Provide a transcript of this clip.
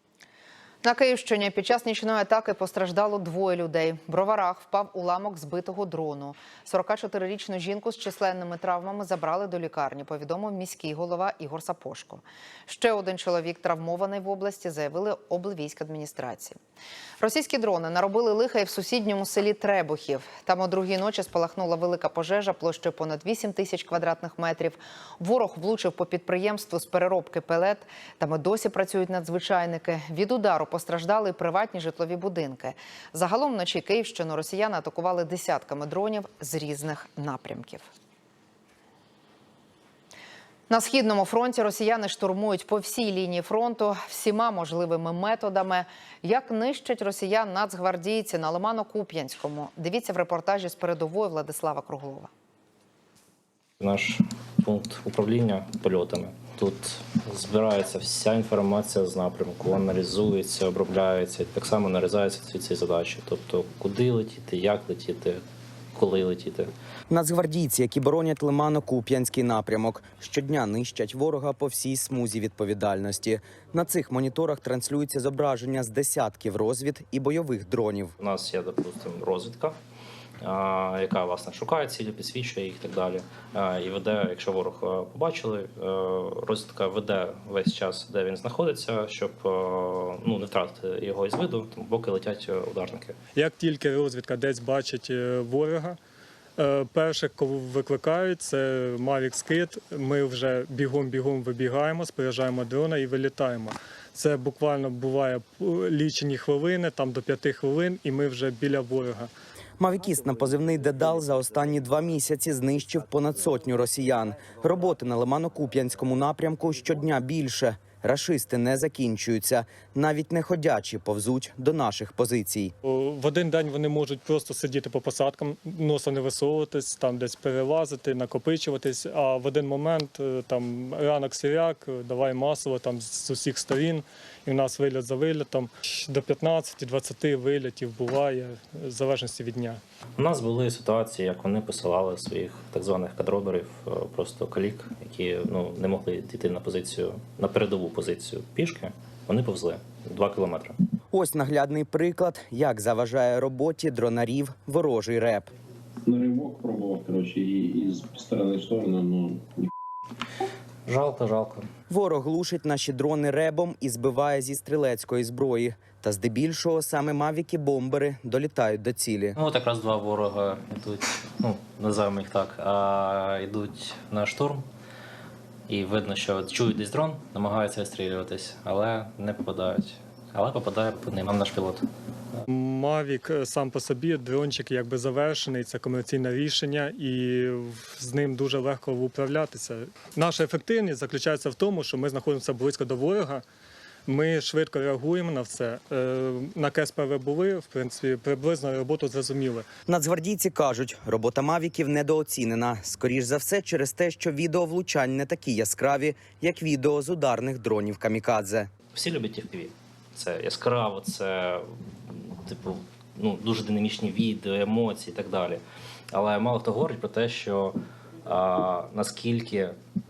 На Київщині під час нічної атаки постраждало двоє людей. В броварах впав уламок збитого дрону. 44-річну жінку з численними травмами забрали до лікарні. Повідомив міський голова Ігор Сапошко. Ще один чоловік травмований в області, заявили облвійськадміністрації. Російські дрони наробили лиха і в сусідньому селі Требухів. Там о другій ночі спалахнула велика пожежа площею понад 8 тисяч квадратних метрів. Ворог влучив по підприємству з переробки пелет. Там і досі працюють надзвичайники. Від удару постраждали приватні житлові будинки. Загалом вночі Київщину росіяни атакували десятками дронів з різних напрямків. На східному фронті росіяни штурмують по всій лінії фронту всіма можливими методами. Як нищать росіян нацгвардійці на Лимано-Куп'янському? Дивіться в репортажі з передової Владислава Круглова. Наш пункт управління польотами. Тут збирається вся інформація з напрямку, аналізується, обробляється, і так само нарізаються всі ці задачі. Тобто, куди летіти, як летіти, коли летіти. Нацгвардійці, які боронять Лимано-Куп'янський напрямок, щодня нищать ворога по всій смузі відповідальності. На цих моніторах транслюється зображення з десятків розвід і бойових дронів. У нас є, допустимо, розвідка, яка власне шукає цілі, підсвічує їх і так далі. І веде, якщо ворог е, побачили, е, розвідка веде весь час, де він знаходиться, щоб е, ну не втратити його із виду, тому поки летять ударники. Як тільки розвідка десь бачить ворога, перше, кого викликають, це Mavic Скид. Ми вже бігом-бігом вибігаємо, споряджаємо дрона і вилітаємо. Це буквально буває лічені хвилини, там до п'яти хвилин, і ми вже біля ворога. Мавікіст на позивний Дедал за останні два місяці знищив понад сотню росіян. Роботи на Лимано-Куп'янському напрямку щодня більше. Рашисти не закінчуються, навіть не ходячі повзуть до наших позицій. В один день вони можуть просто сидіти по посадкам, носом не висовуватись, там десь перелазити, накопичуватись. А в один момент е, там ранок сіряк, давай масово там з усіх сторін. І у нас виліт за вилітом до 15-20 вилітів буває, в залежності від дня. У нас були ситуації, як вони посилали своїх так званих кадроберів, е, просто калік, які ну не могли дійти на позицію на передову позицію пішки. Вони повзли 2 кілометри. Ось наглядний приклад, як заважає роботі дронарів ворожий реп. на ривок пробував, коротше, і, і з сторони в сторону, ну ні. Жалко, жалко. Ворог глушить наші дрони ребом і збиває зі стрілецької зброї. Та здебільшого саме мавіки-бомбери долітають до цілі. Ну от якраз два ворога йдуть, ну називаємо їх так, а йдуть на штурм. І видно, що чують десь дрон, намагаються вистрілюватись, але не попадають. Але попадає по ним наш пілот. Мавік е, сам по собі дрончик якби завершений, це комерційне рішення, і з ним дуже легко управлятися. Наша ефективність заключається в тому, що ми знаходимося близько до ворога. Ми швидко реагуємо на все. Е, На КСПВ були, в принципі, приблизно роботу зрозуміли. Нацгвардійці кажуть, робота мавіків недооцінена. Скоріш за все, через те, що відео влучань не такі яскраві, як відео з ударних дронів камікадзе. Всі люблять FPV. Це яскраво, це типу ну, дуже динамічні відео, емоції і так далі. Але мало хто говорить про те, що а, наскільки